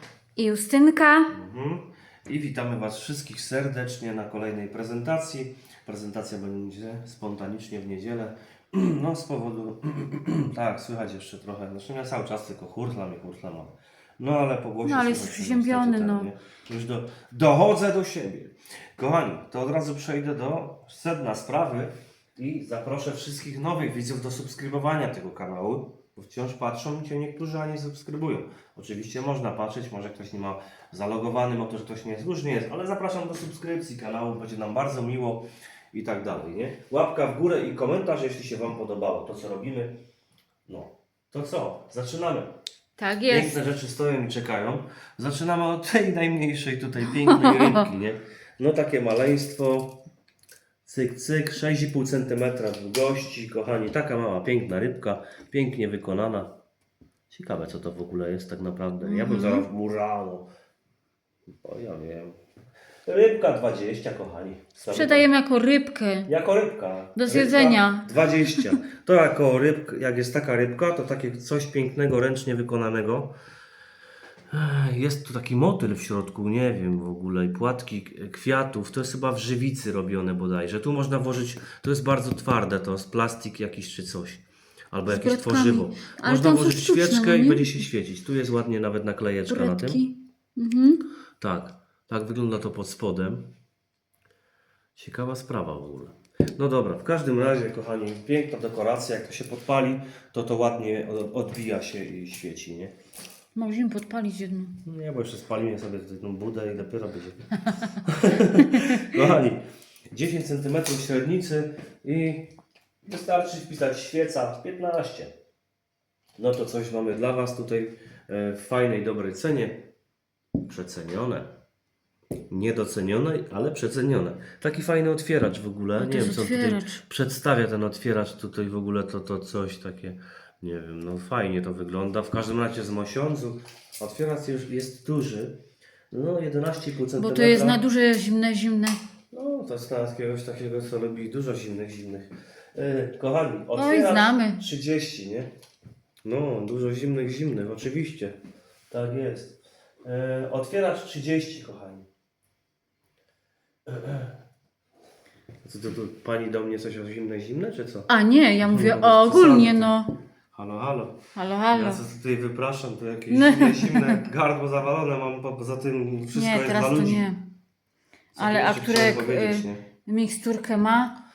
I Justynka. mhm. i witamy Was wszystkich serdecznie na kolejnej prezentacji. Prezentacja będzie spontanicznie w niedzielę. No z powodu, tak, słychać jeszcze trochę, zresztą ja cały czas tylko hurtlam i hurtlam, no ale po głosie No, ale jest niestety no. Już do, dochodzę do siebie. Kochani, to od razu przejdę do sedna sprawy i zaproszę wszystkich nowych widzów do subskrybowania tego kanału, bo wciąż patrzą cię niektórzy, a nie subskrybują. Oczywiście można patrzeć, może ktoś nie ma zalogowany, może ktoś nie jest, różnie jest, ale zapraszam do subskrypcji kanału, będzie nam bardzo miło i tak dalej, nie? Łapka w górę i komentarz, jeśli się Wam podobało to, co robimy. No, to co? Zaczynamy. Tak jest. Piękne rzeczy stoją i czekają. Zaczynamy od tej najmniejszej tutaj pięknej rybki, nie? No takie maleństwo. Cyk, cyk, 6,5 cm długości, kochani. Taka mała, piękna rybka, pięknie wykonana. Ciekawe, co to w ogóle jest tak naprawdę. Ja bym Mhm. zaraz murało. O, ja wiem. Rybka 20, kochani. Sprzedajemy jako rybkę. Jako rybka. Do Rybka zjedzenia. 20. To jako rybka, jak jest taka rybka, to takie coś pięknego, ręcznie wykonanego. Jest tu taki motyl w środku, nie wiem w ogóle, i płatki kwiatów. To jest chyba w żywicy robione bodajże. Tu można włożyć, to jest bardzo twarde, to jest plastik jakiś czy coś. Albo Z jakieś kredkami. tworzywo. Ale Można tam są włożyć sztuczne, świeczkę no i nie? będzie się świecić. Tu jest ładnie nawet naklejeczka na tym. Mhm. Tak, tak wygląda to pod spodem. Ciekawa sprawa w ogóle. No dobra, w każdym razie, kochani, piękna dekoracja. Jak to się podpali, to to ładnie odbija się i świeci, nie? Możemy podpalić jedną. Nie, bo jeszcze spalimy sobie tą budę i dopiero będzie. kochani, 10 cm średnicy i wystarczy wpisać świeca 15. No to coś mamy dla Was tutaj e, w fajnej, dobrej cenie. Przecenione. Niedocenione, ale przecenione. Taki fajny otwieracz w ogóle. No nie wiem, co tutaj otwieracz. przedstawia ten otwieracz tutaj w ogóle to, to coś takie. Nie wiem, no fajnie to wygląda. W każdym razie z mosiądzu. Otwieracz już jest duży. No 11,5 cm. Bo to jest na duże, zimne, zimne. No to jest na jakiegoś takiego, co lubi dużo zimnych, zimnych. Yy, kochani, Oj, otwieracz znamy. 30, nie? No, dużo zimnych, zimnych, oczywiście. Tak jest. Yy, otwieracz 30, kochani. Co to, to pani do mnie coś o zimne, zimne, czy co? A nie, ja mówię No, o ogólnie, no. Halo, halo. Halo, halo. Ja co tutaj wypraszam, to jakieś No. zimne, zimne, gardło zawalone mam, po- poza tym wszystko Nie, jest teraz dla to ludzi. nie. Co Ale a które nie? miksturkę ma?